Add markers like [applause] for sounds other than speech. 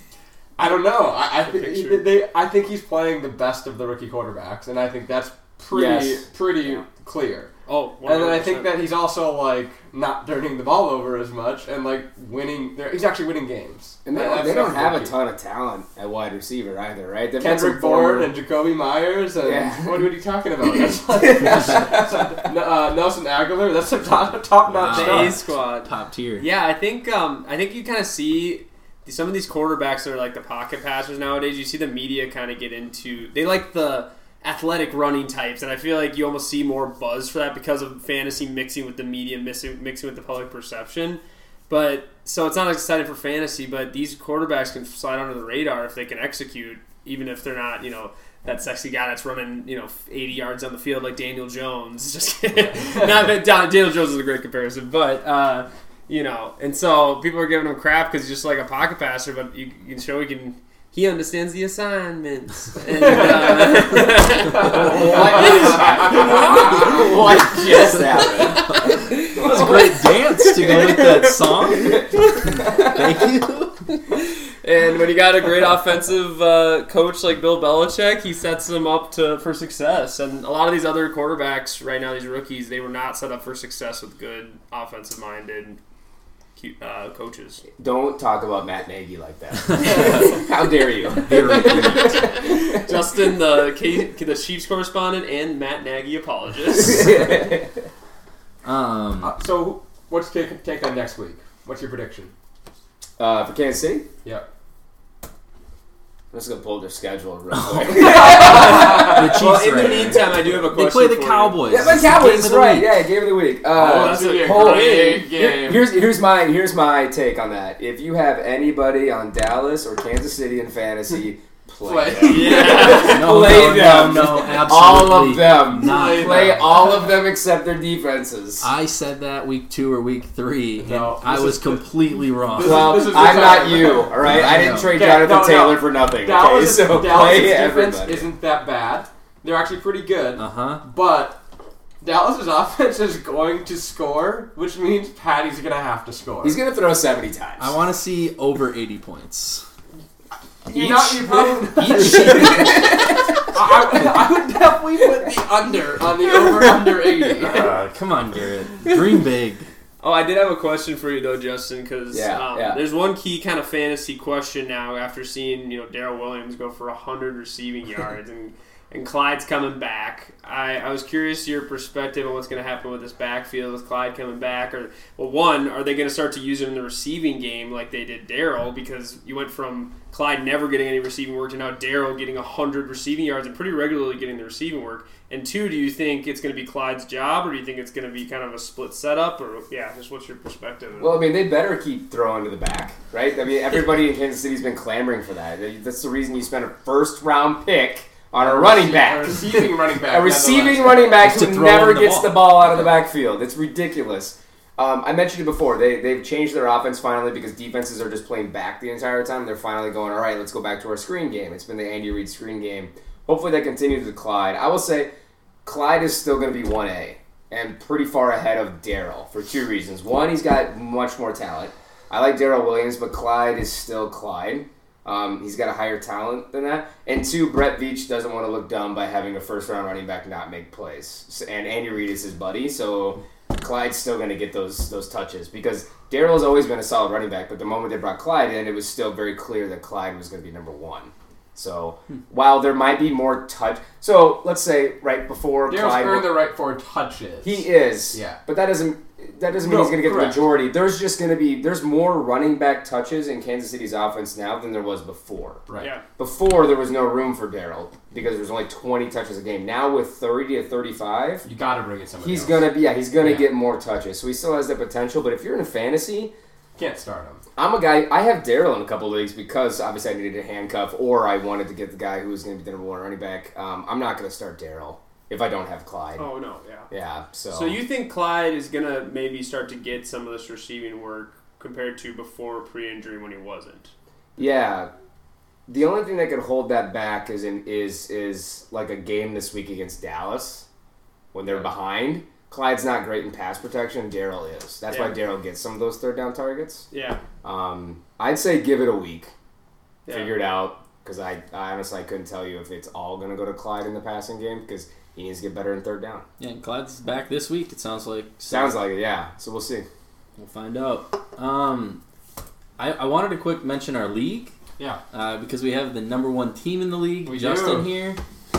I don't know. I, I Picture. think they. I think he's playing the best of the rookie quarterbacks, and I think that's pretty Yes. pretty Yeah. clear. Oh, 100%. And then I think that he's also like not turning the ball over as much, and like winning. They're, he's actually winning games. And they, And don't- that's they don't not have a rookie. ton of talent at wide receiver either, right? They've got some Kendrick Bourne former- [laughs] and Jacoby Myers and Yeah. what, what are you talking [laughs] about? That's like, that's [laughs] like, uh, Nelson Aguilar. That's a top top notch. Wow. the A squad. Top tier. Yeah, I think um, I think you kind of see some of these quarterbacks that are like the pocket passers nowadays. You see the media kind of get into they like the athletic running types, and I feel like you almost see more buzz for that because of fantasy mixing with the media, mixing mixing with the public perception. But so it's not exciting for fantasy, but these quarterbacks can slide under the radar if they can execute, even if they're not you know. That sexy guy that's running, you know, 80 yards on the field like Daniel Jones. [laughs] Just kidding. not that Dan- Daniel Jones is a great comparison, but uh, you know, and so people are giving him crap because he's just like a pocket passer, but you you can show he can. He understands the assignments. [laughs] And, [laughs] uh, what just happened? That was a great dance to go with that song. Thank you. and when you got a great offensive uh, coach like Bill Belichick, he sets them up to for success. And a lot of these other quarterbacks right now, these rookies, they were not set up for success with good offensive-minded cu- uh, coaches. [laughs] Don't talk about Matt Nagy like that. How dare you? Justin, the K- the Chiefs correspondent, and Matt Nagy apologist. [laughs] Um, Uh, so, what's your take, take on next week? What's your prediction? Uh, for Kansas City, Yep. I'm just gonna pull their schedule [laughs] real quick. the Chiefs well, in the right. meantime, I do have a question. They play the for you. Cowboys. yeah, but It's the game Cowboys, of that's the right? week. Yeah, game of the week. Oh, Uh, that's gonna be a hold- great game. Here's here's my here's my take on that. If you have anybody on Dallas or Kansas City in [laughs] fantasy, play. Play. them. [laughs] Yeah. No, Play no, them. no, no, absolutely [laughs] All of them. not. Play all of them except their defenses. I said that week two or week three, and No, I this was is- completely wrong. this is- Well, the I'm time. not you, all right? I didn't No. trade Okay, Jonathan no, no. Taylor for nothing. Okay, Dallas, so [laughs] Dallas' play defense everybody. isn't that bad. They're actually pretty good, uh huh. but Dallas's [laughs] offense is going to score, which means Patty's going to have to score. He's gonna throw seventy times. I want to see over eighty [laughs] points. you know, you probably, [laughs] I, I would- I would definitely put the under on the over under 80. Come on, Garrett. Dream big. Oh, I did have a question for you though, Justin, because Yeah, um, yeah. there's one key kind of fantasy question now after seeing you know Daryl Williams go for hundred receiving yards and. and Clyde's coming back. I, I was curious your perspective on what's going to happen with this backfield with Clyde coming back. Or well, one, are they going to start to use him in the receiving game like they did Daryl? Because you went from Clyde never getting any receiving work to now Daryl getting hundred receiving yards and pretty regularly getting the receiving work. And two, do you think it's going to be Clyde's job, or do you think it's going to be kind of a split setup? Or yeah, just what's your perspective? Well, I mean, they better keep throwing to the back, right? I mean, everybody in Kansas City's been clamoring for that. That's the reason you spent a first round pick on a [laughs] running back. Receiving running back. A receiving running back Just to who throw never him the gets ball. the ball out of the backfield. It's ridiculous. Um, I mentioned it before. They, they've changed their offense finally because defenses are just playing back the entire time. They're finally going, all right, let's go back to our screen game. It's been the Andy Reid screen game. Hopefully that continues with Clyde. I will say Clyde is still going to be 1A and pretty far ahead of Daryl for two reasons. One, he's got much more talent. I like Daryl Williams, but Clyde is still Clyde. Um, he's got a higher talent than that. And two, Brett Veach doesn't want to look dumb by having a first round running back not make plays. S- And Andy Reid is his buddy, so Clyde's still going to get those those touches because Daryl's always been a solid running back. But the moment they brought Clyde in, it was still very clear that Clyde was going to be number one. So while there might be more touch, so let's say right before Daryl's Clyde, earned the right for touches. he is. Yeah. But that doesn't that doesn't mean No, he's going to get correct. the majority. There's just going to be there's more running back touches in Kansas City's offense now than there was before. right. yeah, Before there was no room for Daryl because there was only 20 touches a game. Now with 30 to 35, You got to bring in somebody. he's else. going to be yeah, he's going to Yeah. get more touches. So he still has the potential, but if you're in a fantasy, Can't start him. I'm a guy. I have Daryl in a couple leagues because obviously I needed a handcuff, or I wanted to get the guy who was going to be the number one running back. Um, I'm not going to start Daryl if I don't have Clyde. oh no, yeah. Yeah, so So you think Clyde is gonna maybe start to get some of this receiving work compared to before pre-injury when he wasn't? Yeah. The only thing that could hold that back is in, is is like a game this week against Dallas when they're behind. Clyde's not great in pass protection. Daryl is. That's why Yeah. Daryl gets some of those third down targets. Yeah, Um, I'd say give it a week, yeah. figure it out, because I, I honestly I couldn't tell you if it's all going to go to Clyde in the passing game because he needs to get better in third down. Yeah, Clyde's back this week. It sounds like Sounds like it, yeah. So we'll see. We'll find out. Um, I, I wanted to quick mention our league. Yeah. Uh, because we have the number one team in the league, We Justin do. here.